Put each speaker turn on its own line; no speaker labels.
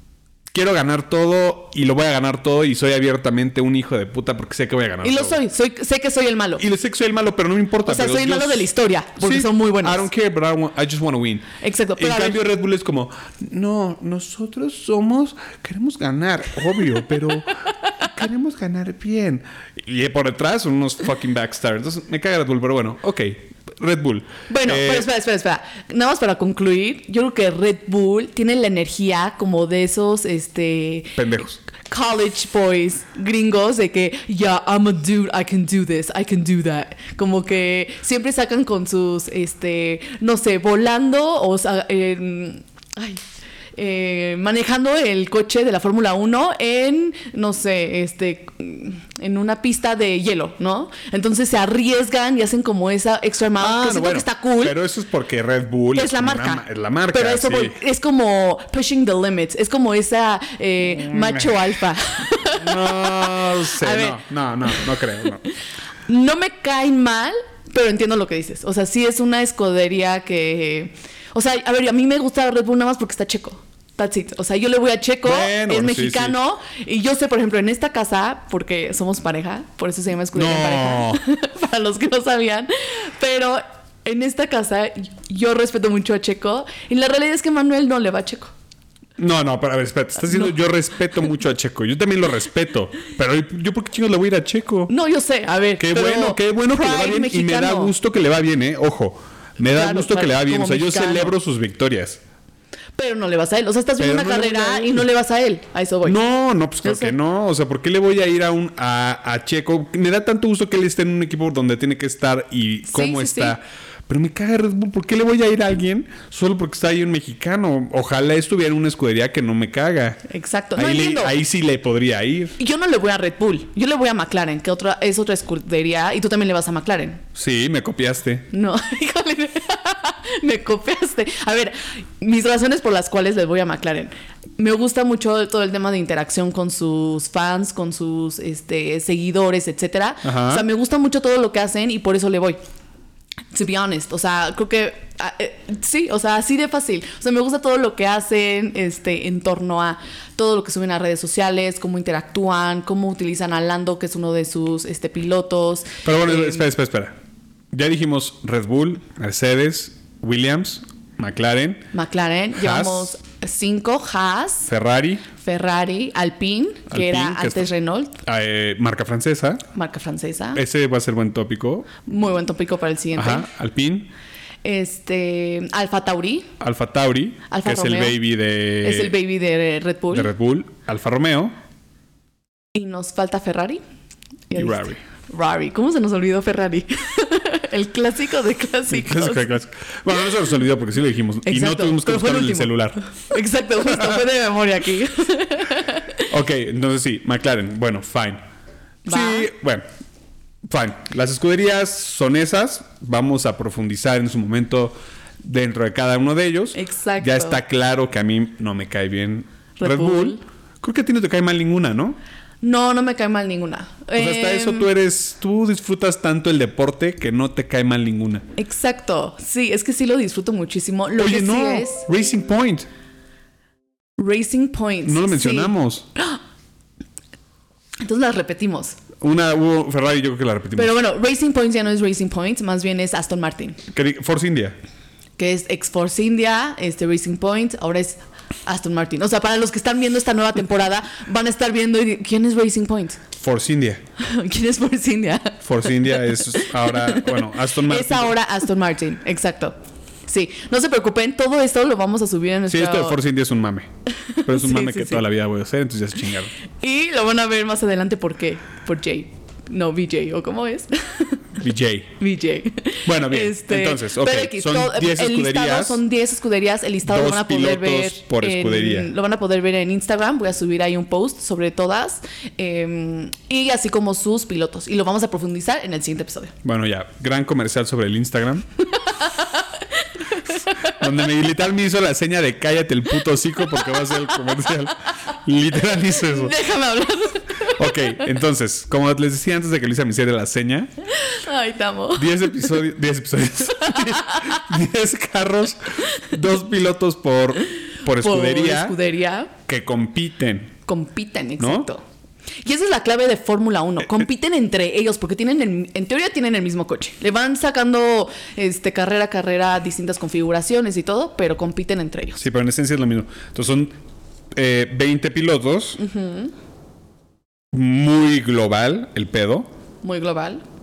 Quiero ganar todo y lo voy a ganar todo y soy abiertamente un hijo de puta porque sé que voy a ganar
Y lo
todo.
soy, soy, sé que soy el malo.
Y le sé que soy el malo, pero no me importa.
o sea,
pero
soy el
yo
malo de la historia, porque
Sí,
son muy buenos.
I don't care, but I, want- I just want to win.
Exacto, pero
en
a ver.
cambio, Red Bull es como, no, nosotros somos, queremos ganar, obvio, pero queremos ganar bien. Y eh, por detrás, son unos fucking backstar. Entonces, me caga Red Bull, pero bueno, ok, Red Bull.
Bueno,
Eh,
pero espera, espera, espera. Nada más para concluir, yo creo que Red Bull tiene la energía como de esos, este,
Pendejos.
college boys gringos de que yeah I'm a dude I can do this I can do that como que siempre sacan con sus este no sé volando o sa- en- ay, eh, manejando el coche de la Fórmula 1 en no sé este en una pista de hielo no entonces se arriesgan y hacen como esa extra mile que
no,
siento
Ah, bueno,
que está cool
Pero eso es porque Red Bull
es la
como
marca.
una ma- es la marca.
Pero eso
sí.
voy- es como pushing the limits. Es como esa eh, macho alfa.
Mm. No
A
sé,
ver.
no, no, no, no creo. no.
no me caen mal, pero entiendo lo que dices. O sea, sí es una escudería que. O sea, a ver, a mí me gusta Red Bull nada más porque está checo. That's it. O sea, yo le voy a Checo,
Bueno,
es
bueno, sí,
mexicano. Y yo sé, por ejemplo, en esta casa, porque somos pareja, por eso se llama escudería en
No.
pareja. para los que no sabían. Pero en esta casa, yo respeto mucho a Checo. Y la realidad es que Manuel no le va a Checo.
No, no, pero a ver, espérate. Estás diciendo,
No.
yo respeto mucho a Checo. Yo también lo respeto. Pero yo, ¿por qué chingos le voy a ir a Checo?
No, yo sé, a ver.
Qué
pero
bueno, qué bueno que le va
Pride
bien. Y me da
mexicano.
gusto que le va bien, ¿eh? Ojo. Me da
Claro,
gusto que
claro,
le va bien.
como
O sea, yo
mexicano.
celebro sus victorias.
Pero no le vas a él. O sea, estás viendo
Pero
una
no le voy
carrera
a él.
y no le vas a él. A eso voy.
No, no, pues creo
sé.
que no. O sea, ¿por qué le voy a ir a un a, a Checo? Me da tanto gusto que él esté en un equipo donde tiene que estar y cómo
sí,
está. Pero me caga Red Bull. ¿Por qué le voy a ir a alguien solo porque está ahí un mexicano? Ojalá estuviera en una escudería que no me caga.
Exacto. no
Ahí, le-
entiendo.
ahí sí le podría ir.
Y Yo no le voy a Red Bull. Yo le voy a McLaren, que otra es otra escudería. Y tú también le vas a McLaren.
Sí, me copiaste.
No, híjole. me copiaste. A ver, mis razones por las cuales les voy a McLaren. Me gusta mucho todo el tema de interacción con sus fans, con sus este, seguidores, etcétera.
Ajá.
O sea, me gusta mucho todo lo que hacen y por eso le voy. To be honest, o sea, creo que ah, eh, sí, o sea, así de fácil. O sea, me gusta todo lo que hacen este, en torno a todo lo que suben a redes sociales, cómo interactúan, cómo utilizan a Lando, que es uno de sus este, pilotos.
Pero bueno,
Eh,
espera, espera, espera. Ya dijimos Red Bull, Mercedes, Williams, McLaren,
McLaren,
Haas.
llevamos cinco, Haas,
Ferrari,
Ferrari, Alpine, que
Alpine,
era
que
antes
está-
Renault,
eh, marca francesa.
marca francesa.
Ese va a ser buen tópico.
Muy buen tópico para el siguiente.
Ajá. Alpine,
Este, Alfa Tauri,
Alfa Tauri,
Alfa
que es el
Romeo.
baby Eh, de,
es el baby de Red Bull.
de Red Bull, Alfa Romeo,
Y nos falta Ferrari. Ya
Y
dijiste.
Rari.
Rari. ¿Cómo se nos olvidó Ferrari? el clásico de clásicos.
Clásico de clásico. Bueno, no se nos olvidó porque sí lo dijimos. y no
Exacto,
tuvimos que
pero fue
buscarlo
el
en el
último.
celular.
Exacto, justo fue de memoria aquí.
Ok, entonces sí, McLaren. Bueno, fine.
Va.
Sí, bueno. Fine. Las escuderías son esas. Vamos a profundizar en su momento dentro de cada uno de ellos.
Exacto.
Ya está claro que a mí no me cae bien Red,
Red
Bull.
Bull.
Creo que a ti no te cae mal ninguna, ¿no?
No, no me cae mal ninguna.
O sea, hasta eso
Em,
tú eres, tú disfrutas tanto el deporte que no te cae mal ninguna.
Em, Exacto, sí, es que sí lo disfruto muchísimo. Lo
Oye,
que
no,
sí es
Racing Point,
Racing Points.
no lo
sí.
mencionamos.
Entonces las repetimos.
Una hubo Ferrari, yo creo que la repetimos.
Pero bueno, Racing Points ya no es Racing Points, más bien es Aston Martin,
Que di- Force India.
que es ex Force India, este Racing Points, ahora es Aston Martin. O sea, para los que están viendo esta nueva temporada, van a estar viendo y di- quién es Racing Points,
Force India.
quién es Force India.
Force India es ahora, bueno, Aston Martin.
Es ahora Aston Martin, exacto. Sí, no se preocupen, todo esto lo vamos a subir en
Sí,
nuestro
esto de Force India es un mame. Pero es un
Sí,
mame
sí,
que
sí.
toda la vida voy a hacer, entonces ya se chingaron.
Y lo van a ver más adelante por qué. Por Jay. No, BJ, ¿o cómo es?
BJ.
BJ.
Bueno, bien, entonces, ok, son
Este, todo- eh,
10
el listado
escuderías.
son 10 escuderías. El listado lo
Dos
van a poder ver.
pilotos por
en-
escudería.
lo van a poder ver en Instagram. Voy a subir ahí un post sobre todas. eh, y así como sus pilotos. Y lo vamos a profundizar en el siguiente episodio.
Bueno, ya, gran comercial sobre el Instagram. Donde me, literal me hizo la seña de cállate el puto hocico porque va a ser el comercial. literal hizo eso.
Déjame hablar.
Ok, entonces, como les decía antes de que Luisa me hiciera la seña,
Ay, te amo.
10 episodios, 10 episodios, 10 carros, dos pilotos por, por
Por
escudería
escudería.
que compiten.
Compiten,
¿No?
exacto. Y esa es la clave de Fórmula 1. Compiten entre ellos porque tienen, el- en teoría, tienen el mismo coche. Le van sacando este, carrera a carrera distintas configuraciones y todo, pero compiten entre ellos.
Sí, pero en esencia es lo mismo. Entonces son eh, 20 pilotos. Muy global el pedo.
Muy global.